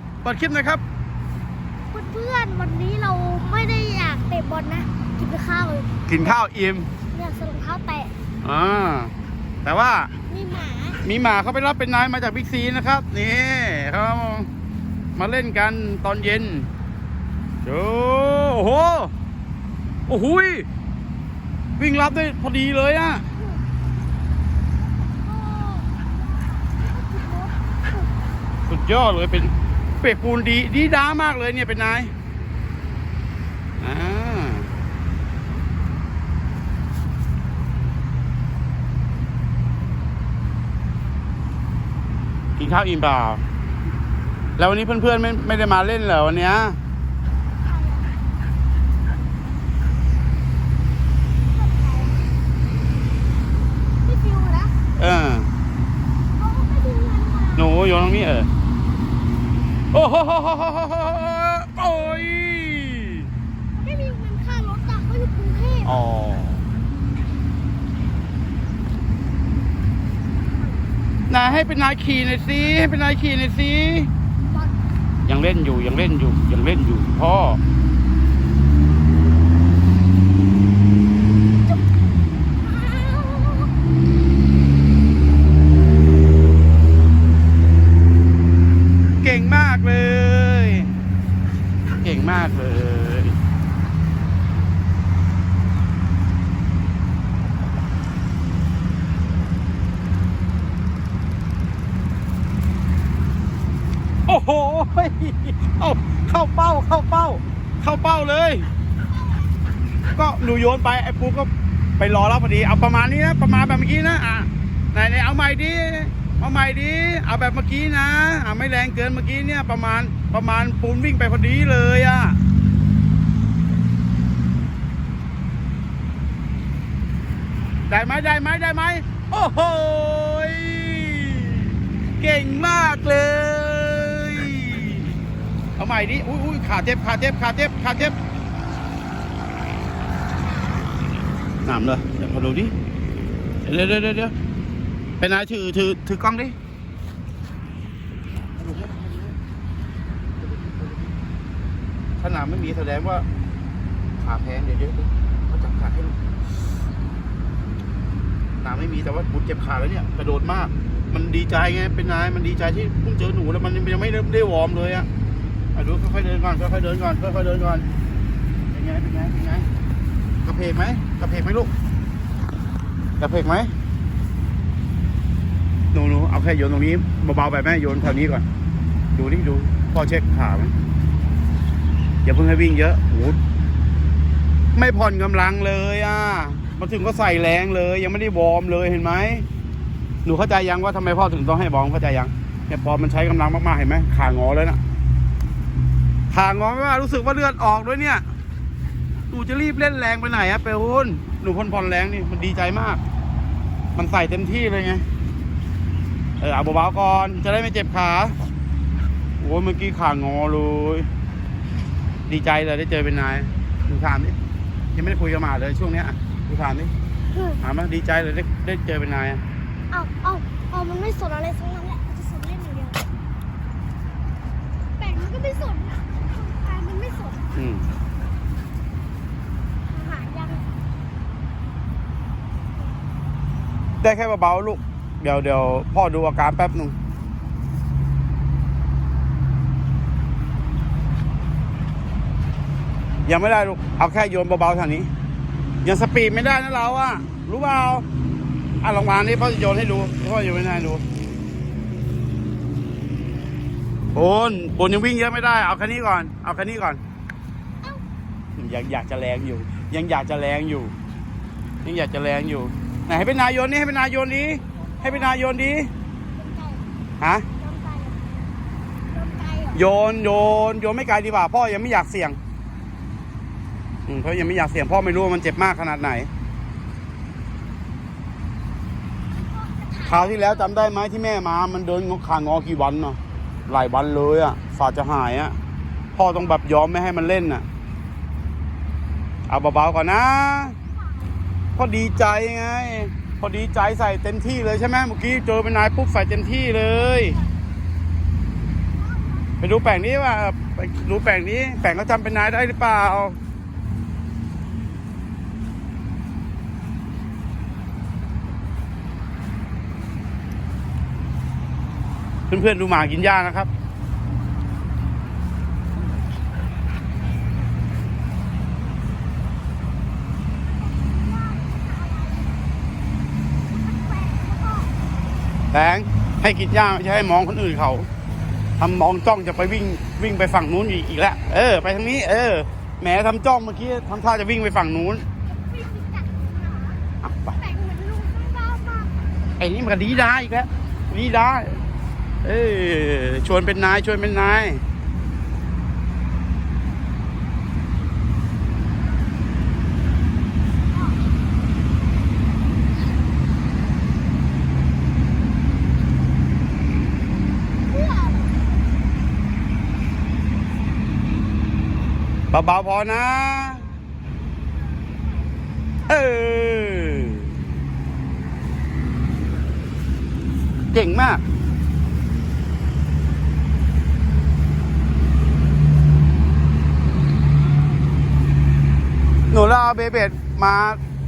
เปิดคลิปหนะครับ เพื่อนๆวันนี้เราไม่ได้อยากเตะบอลนะ กินข้าวเลยกินข้าวอิ่มเนี่ยใส่รองเท้าแตะอ่าแต่ว่ามีหมามีหมาเขาไปรับเป็นนายมาจากบิ๊กซีนะครับ นี่เขามาเล่นกันตอนเย็นโอ้โหโอ้โหย วิ่งรับได้พอดีเลยอะสุดยอดเลยเป็นเปียกปูนดีดีด้ามากเลยเนี่ยเป็นนายอ่ากินข้าวอิ่มเปล่า แล้ววันนี้เพื่อนๆไม่ไม่ได้มาเล่นเหรอวันเนี้ย พี่ฟิวนะ เออเขาก็ไปดูงานมาหนูโยนตรงนี้เออโอ้โหโอ้ยไม่มีเงินค่ารถจ้ะเขาอยู่กรุงเทพอ๋อนายให้เป็นนายขี่หน่อยสิให้เป็นนายขี่หน่อยสิบอลยังเล่นอยู่ยังเล่นอยู่ยังเล่นอยู่พ่อเก่งมากเลย เก่งมากเลยโอ้โหเอาเข้าเป้าเข้าเป้า เข้าเป้าเลย ก็หนูโยนไปไอ้ปูก็ไปรอรับพอดี เอาประมาณนี้นะ ประมาณแบบเมื่อกี้นะ อะไหนไหนเอาใหม่ดิ เอาใหม่ดิเอาแบบเมื่อกี้นะอะไม่แรงเกินเมื่อกี้เนี่ยประมาณประมาณปูนวิ่งไปพอดีเลยอะได้ไหมได้ไหมได้ไหมโอ้โหเก่งมากเลย เอาใหม่ดิอุ้ยอุ้ยขาเจ็บขาเจ็บขาเจ็บขาเจ็บหนามเลยเดี๋ยวมาดูดิเดี๋ยวเดี๋ยวเดี๋ยว เป็นไงถือถือถือกล้องดิถ้าหนามไม่มีแสดงว่าขาแพงเดี๋ยวเดี๋ยวเดี๋ยวเขาจับขาให้ดูน้ำไม่มีแต่ว่าบุญเจ็บขาแล้วเนี่ยกระโดดมาก มันดีใจไงเป็นนายมันดีใจที่เพิ่งเจอหนูแล้วมันยังไม่ได้ได้วอร์มเลยอะอะดูค่อยๆเดินก่อนค่อยๆเดินก่อนค่อยๆเดินก่อนเป็นไงเป็นไงเป็นไงกระเพกไหมกระเพกไหมลูกกระเพกไหม หนูหนูเอาแค่โยนตรงนี้เบาๆไปแม่โยนแถวนี้ก่อน ดูนี่ดูพ่อเช็คขาไหมอย่าเพิ่งให้วิ่งเยอะโหไม่ผ่อนกำลังเลยอะมาถึงก็ใส่แรงเลย ยังไม่ได้วอร์มเลยเห็นไหมหนูเข้าใจยังว่าทำไมพ่อถึงต้องให้วอมเข้าใจยังเนี่ยพอมันใช้กำลังมากๆเห็นไหมขางอเลยนะขางอไม่ว่ารู้สึกว่าเลือดออกด้วยเนี่ยหนูจะรีบเล่นแรงไปไหนอะเปลนหนูพ่นพอนแรงนี่มันดีใจมาก มันใส่เต็มที่เลยไง เออเอาเบาๆก่อนจะได้ไม่เจ็บขาโอ้ยเมื่อกี้ขางอเลย ดีใจเลยได้เจอเป็นนายหนูถามดิยังไม่ได้คุยกับหมาเลยช่วงเนี้ยอะหนูถามดิถามว่าดีใจเลยได้ได้เจอเป็นนายอะเอาเอาเอามันไม่สนอะไรทั้งนั้นแหละมันจะสนเล่นอย่างเดียวแต่มันก็ไม่สนนะแต่มันไม่สนอืมอาหารยังได้แค่เบาๆลูก เดี๋ยวเดี๋ยวพ่อดูอาการแป๊บหนึ่งยังไม่ได้ลูก เอาแค่โยนเบาๆท่านี้ ยังสปีดไม่ได้นะเราอะรู้เปล่าอะลองมานี่พ่อจะโยนให้ดูพ่อโยนให้นายดูบนบนยังวิ่งเยอะไม่ได้ เอาแค่นี้ก่อน เอาแค่นี้ก่อน ยังอยากจะแรงอยู่ ยังอยากจะแรงอยู่ ยังอยากจะแรงอยู่ ไหนให้เป็นนายโยนนี่ให้เป็นนายโยนดี ให้เป็นนายโยนดีไก่ฮะยอมไก่ยอมไก่เหรอโยนโยนโยนไม่ไกลดีกว่าพ่อยังไม่อยากเสี่ยงอืมเพราะยังไม่อยากเสี่ยงพ่อไม่รู้ว่ามันเจ็บมากขนาดไหนคราวที่แล้วจำได้ไหมที่แม่มา มันเดินงอขางอกี่วันเนาะหลายวันเลยอะ่ะฝาจะหายอะ่ะพ่อต้องแบบยอมไม่ให้มันเล่นอะ เอาเบาๆก่อนนะพอดีใจไงพ อดีใจใส่เต็มที่เลยใช่ไหมเมื่อกี้เจอเป็นนายปุ๊บใส่เต็มที่เลย ไปดูแปลงนี้ว่าไปดูแปลงนี้ แปลงเขาจำเป็นนายได้หรือเปล่าเพื่อนๆดูหมากินหญ้านะครับ แสงให้กินหญ้าไม่ใช่ให้มองคนอื่นเขาทำมองจ้องจะไปวิ่งวิ่งไปฝั่งนู้นอีกอีกแล้วเออ ไปทางนี้ เออแหมทำจ้องเมื่อกี้ทำท่าจะวิ่งไปฝั่งนู้นไปแต่งเหมือนลุงข้างบ้านไอ้นี่มันก็ดีได้อีกแล้วดีได้เออชวนเป็นนายชวนเป็นนาย เพื่อ เบาๆพอนะ เออ เก่งมากหนูแล้วเอาเบเบดมา